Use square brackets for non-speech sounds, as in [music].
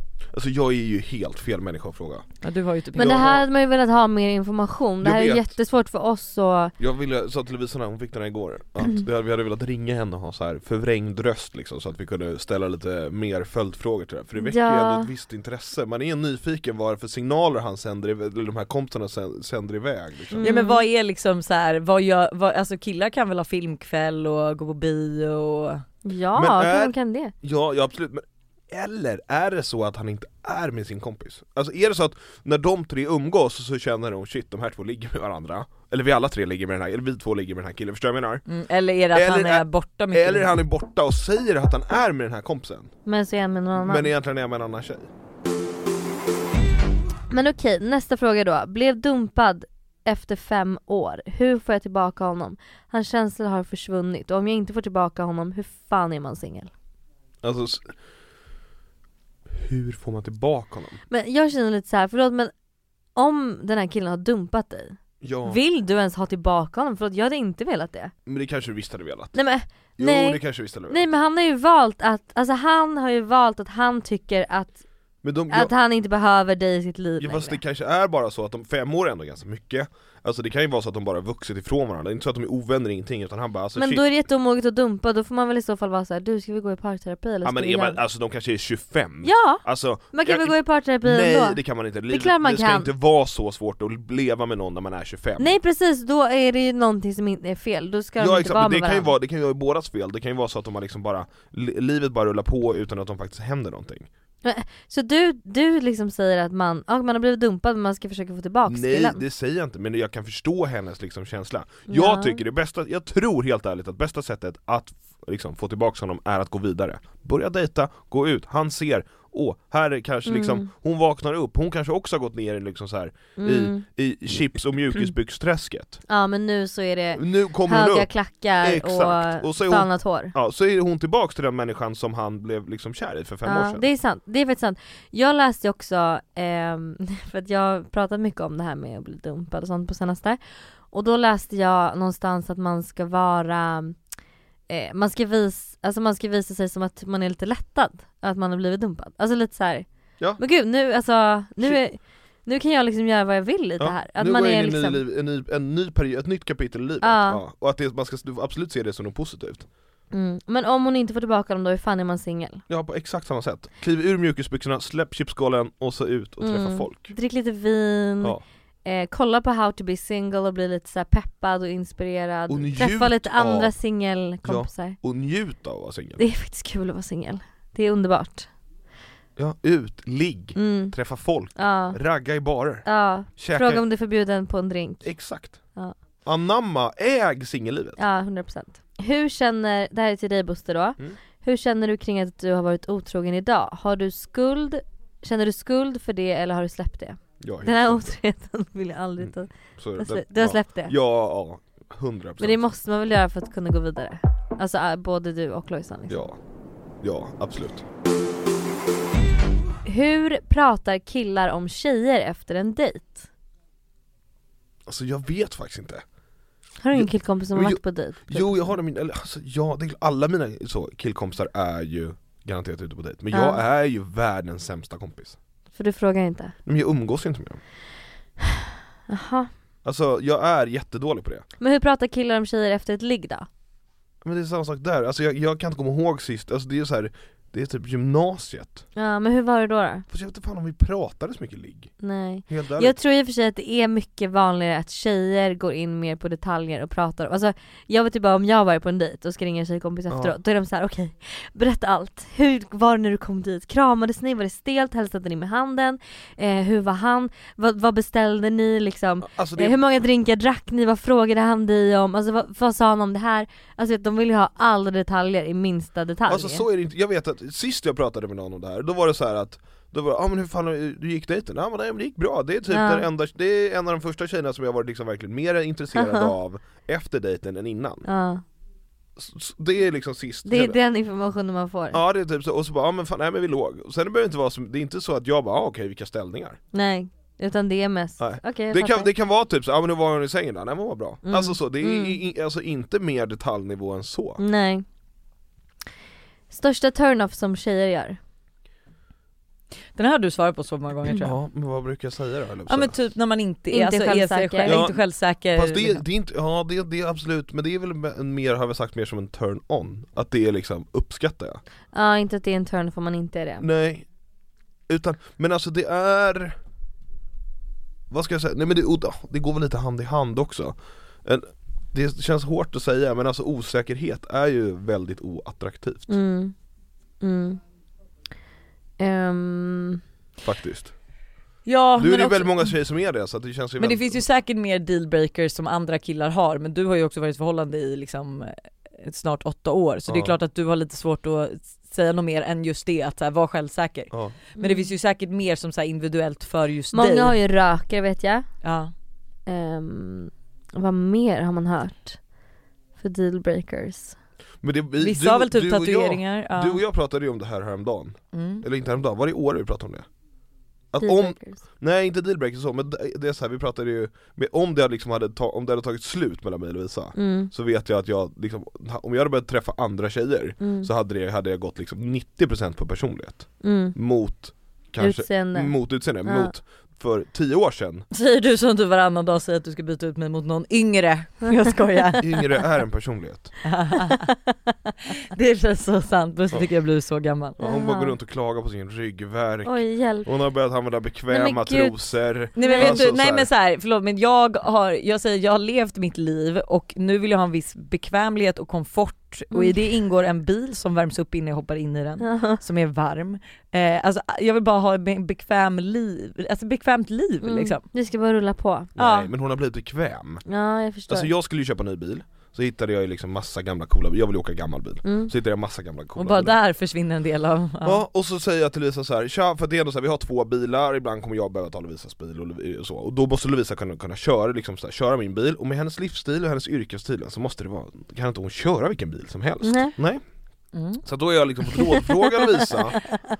Alltså jag är ju helt fel människa att fråga. Ja, du har ju typ Men det Jag här har- hade man ju velat ha mer information, det Jag här är vet. jättesvårt för oss och Jag ville, sa till Lovisa när hon fick den här igår, Mm. att det hade- vi hade velat ringa henne och ha så här förvrängd röst liksom så att vi kunde ställa lite mer följdfrågor till det här. För det väcker ju Ja. ändå ett visst intresse, man är nyfiken vad det är för signaler han sänder, iv- eller de här kompisarna sä- sänder iväg liksom. Mm. Ja men vad är liksom så här, vad gör, vad, alltså killar kan väl ha filmkväll och gå på bio och... ja, Men klart är- man kan det. Ja, ja absolut, men eller är det så att han inte är med sin kompis? Alltså är det så att när de tre umgås så känner hon shit, de här två ligger med varandra Eller vi alla tre ligger med den här, eller vi två ligger med den här killen, förstår du vad jag menar? Mm, eller är det att Eller han är är- borta mycket? Eller han är borta och säger att han är med den här kompisen, Men så är jag med någon annan. men egentligen är han med en annan tjej Men okej, nästa fråga då. Blev dumpad efter fem år. Hur får jag tillbaka honom? Hans känslor har försvunnit och om jag inte får tillbaka honom, hur fan är man singel? Alltså, s- hur får man tillbaka honom? Men jag känner lite så här, förlåt men om den här killen har dumpat dig, Ja, vill du ens ha tillbaka honom? Förlåt, jag hade inte velat det. men det kanske du visst hade velat? Nej men, Jo, Nej. det kanske du visst hade velat nej, men han har ju valt att, alltså han har ju valt att han tycker att, Men de, att han inte behöver dig i sitt liv ja, fast det längre. kanske är bara så att de, fem år är ändå ganska mycket Alltså det kan ju vara så att de bara har vuxit ifrån varandra, det är inte så att de är ovänner ingenting utan han bara alltså, Men shit, då är det jätteomoget att dumpa, då får man väl i så fall vara så här, du ska vi gå i parterapi eller Ja ska men vi är man, göra-" alltså de kanske är 25? Ja! Alltså, Man kan jag- väl gå i parterapi Nej ändå? det kan man inte, Livet- klart man det ska kan. inte vara så svårt att leva med någon när man är 25 Nej precis, då är det ju någonting som inte är fel, då ska de Ja inte exakt, vara men med det kan, ju varandra. vara, det kan ju vara bådas fel, det kan ju vara så att de har liksom bara, li- livet bara rullar på utan att de faktiskt händer någonting Så du, du liksom säger att man, ja, man har blivit dumpad men man ska försöka få tillbaka Nej killen? det säger jag inte, men jag kan förstå hennes liksom känsla Ja. Jag tycker det bästa, jag tror helt ärligt att bästa sättet att f- liksom, få tillbaka honom är att gå vidare Börja dejta, gå ut, han ser, åh, här är kanske Mm. liksom, hon vaknar upp, hon kanske också har gått ner i liksom så här Mm. i chips och mjukisbyxträsket. Ja men nu så är det Nu kommer hon Mm. höga upp, klackar Exakt. och, Och så är hon- stannat hår. ja, så är hon tillbaks till den människan som han blev liksom kär i för fem år Ja, sedan. det är sant, det är faktiskt sant. Jag läste ju också, ehm, [laughs] för att jag har pratat mycket om det här med att bli dumpad och sånt på senaste. Och då läste jag någonstans att man ska vara, eh, man, ska visa, alltså man ska visa sig som att man är lite lättad, att man har blivit dumpad. Alltså lite så här. Ja. men gud nu alltså, nu, är, nu kan jag liksom göra vad jag vill i det Ja, här. Att nu man går jag är in i en liksom, ny liv, en ny, en ny period, ett nytt kapitel i livet. Ja. Ja. Och att det, man ska absolut se det som något positivt. mm. men om hon inte får tillbaka dem då, hur fan är man singel? Ja, på exakt samma sätt. Kliv ur mjukisbyxorna, släpp chipsskalen och så ut och träffa Mm. folk. Drick lite vin, Ja. eh, kolla på How to be single och bli lite så här peppad och inspirerad. Och njut Träffa lite andra av- singelkompisar. Och njut av att vara singel. Det är faktiskt kul att vara singel. Det är underbart. Ja, ut, ligg, Mm. träffa folk, Ja. ragga i barer, Ja. käka Fråga om du är förbjuden på en drink. Exakt. Ja. Anamma, äg singellivet. Ja, 100%. Hur känner, det här är till dig Buster då. Mm. Hur känner du kring att du har varit otrogen idag? Har du skuld? Känner du skuld för det eller har du släppt det? Ja, Mm. Den här otroheten [laughs] vill jag aldrig ta. alltså, så är det. Du har släppt Ja, det? ja, hundra Men det måste man väl göra för att kunna gå vidare? Alltså äh, både du och Lojsan liksom. Ja, ja absolut. Hur pratar killar om tjejer efter en dejt? Alltså jag vet faktiskt inte. Har du ingen Jo, killkompis som har men varit på dejt? Jo jag har det min, eller alltså ja, det är, klart, alla mina så, killkompisar är ju garanterat ute på dejt, men Ja. jag är ju världens sämsta kompis. För du frågar inte? Men jag umgås ju inte med dem. Jaha. Alltså jag är jättedålig på det. Men hur pratar killar om tjejer efter ett ligg då? Men det är samma sak där, alltså jag, jag kan inte komma ihåg sist, alltså det är så här, det är typ gymnasiet. Ja men hur var det då då? Fast jag vet inte fan om vi pratade så mycket ligg. Nej. Helt ärligt. Jag tror i och för sig att det är mycket vanligare att tjejer går in mer på detaljer och pratar alltså jag vet ju bara om jag var på en dejt och ska ringa en tjejkompis Ja. efteråt, då är de så här: okej, berätta allt. Hur var det när du kom dit? Kramades ni? Var det stelt? Hälsade ni med handen? Eh, hur var han? Vad, vad beställde ni liksom? Alltså Eh, hur det, många drinkar drack ni? Vad frågade han dig om? Alltså vad, vad sa han om det här? Alltså vet, de vill ju ha alla detaljer i minsta detalj. alltså så är det inte, jag vet att sist jag pratade med någon om det här, då var det så här att då var det, ah, men hur fan hur gick dejten? Ja men nej, men det gick bra, det är typ Ja. den enda, det är en av de första tjejerna som jag varit liksom verkligen mer intresserad Aha. av efter dejten än innan. ja. Så, så det är liksom sist Det är den informationen man får. Ja det är typ så, och så bara, ah, men fan, nej men vi låg. Och Sen det behöver inte vara som, det är inte så att jag bara, ah, okej vilka ställningar. Nej, utan det är mest, Nej. okej jag Det fattar. kan, det kan vara typ så, ja ah, men hur var hon i sängen då? Nej men vad bra. Mm. Alltså så, det är Mm. i, alltså inte mer detaljnivå än så. Nej. Största turn-off som tjejer gör? Den här har du svarat på så många Mm. gånger tror jag. Ja men vad brukar jag säga då? höll jag på Ja att men säga? typ när man inte är, Inte alltså, är sig självsäker. själv, Ja. inte självsäker. Fast det, är- liksom. det är inte, ja det, det är absolut, men det är väl me- en mer, har vi sagt, mer som en turn-on, att det är liksom, uppskattar jag. Ja, inte att det är en turn-off om man inte är det. Nej, utan, men alltså det är, vad ska jag säga, nej men det, oh, det går väl lite hand i hand också. En, det känns hårt att säga, men alltså osäkerhet är ju väldigt oattraktivt Mm. Mm. Ehm, faktiskt. Ja, Nu är det men, ju också, väldigt många tjejer som är det, så att det känns ju men det väldigt, finns ju säkert mer dealbreakers som andra killar har, men du har ju också varit i förhållande i liksom eh, snart åtta år, så det är Ja. klart att du har lite svårt att säga något mer än just det, att så här, vara självsäker. ja. Men det finns ju säkert mer som så här, individuellt för just dig. Mm. Många har ju röker vet jag. ja. Ehm, vad mer har man hört? För dealbreakers? men det, vi- Vissa du- har väl typ du och jag- tatueringar. ja. Du och jag pratade ju om det här häromdagen, Mm. eller inte häromdagen, var det i år vi pratade om det? Att om, Dealbreakers. Nej inte dealbreaker så, men det det är så här, vi pratade ju med, om, det hade liksom hade ta, om det hade tagit slut mellan mig och Lovisa Mm. Så vet jag att jag liksom, om jag hade börjat träffa andra tjejer Mm. Så hade, det, hade jag gått liksom 90% på personlighet Mm. Mot kanske, Utseende. mot utseende, Ja. mot för 10 år sedan Säger du som du varannan dag säger att du ska byta ut mig mot någon yngre? Jag [laughs] skojar. [laughs] Yngre är en personlighet det känns så sant, Buster tycker jag blir så gammal. ja, Hon bara Jaha. går runt och klagar på sin ryggvärk Oj [laughs] hjälp. Hon har börjat använda Nej, bekväma men gud. trosor Nej men Alltså, vet du, så nej här- men så här, förlåt men jag har, jag säger jag har levt mitt liv och nu vill jag ha en viss bekvämlighet och komfort och i Mm. det ingår en bil som värms upp innan jag hoppar in i den, som är varm. Eh, alltså jag vill bara ha en bekväm liv, alltså bekvämt liv Mm. liksom. Vi ska bara rulla på. Nej Ja. men hon har blivit bekväm Ja jag förstår. Alltså jag skulle ju köpa en ny bil, så hittade jag ju liksom massa gamla coola, jag vill ju åka gammal bil mm. Så hittade jag massa gamla coola Och bara bilar. där försvinner en del av, Ja. och så säger jag till Lovisa så här, tja för det är ändå så här, vi har två bilar, ibland kommer jag behöva ta Lovisas bil och, Lovi- och så Och då måste Lovisa kunna, kunna köra, liksom så här, köra min bil, och med hennes livsstil och hennes yrkesstil så måste det vara, kan inte hon köra vilken bil som helst? Nej. Mm. Så då har jag liksom fått rådfråga Lovisa,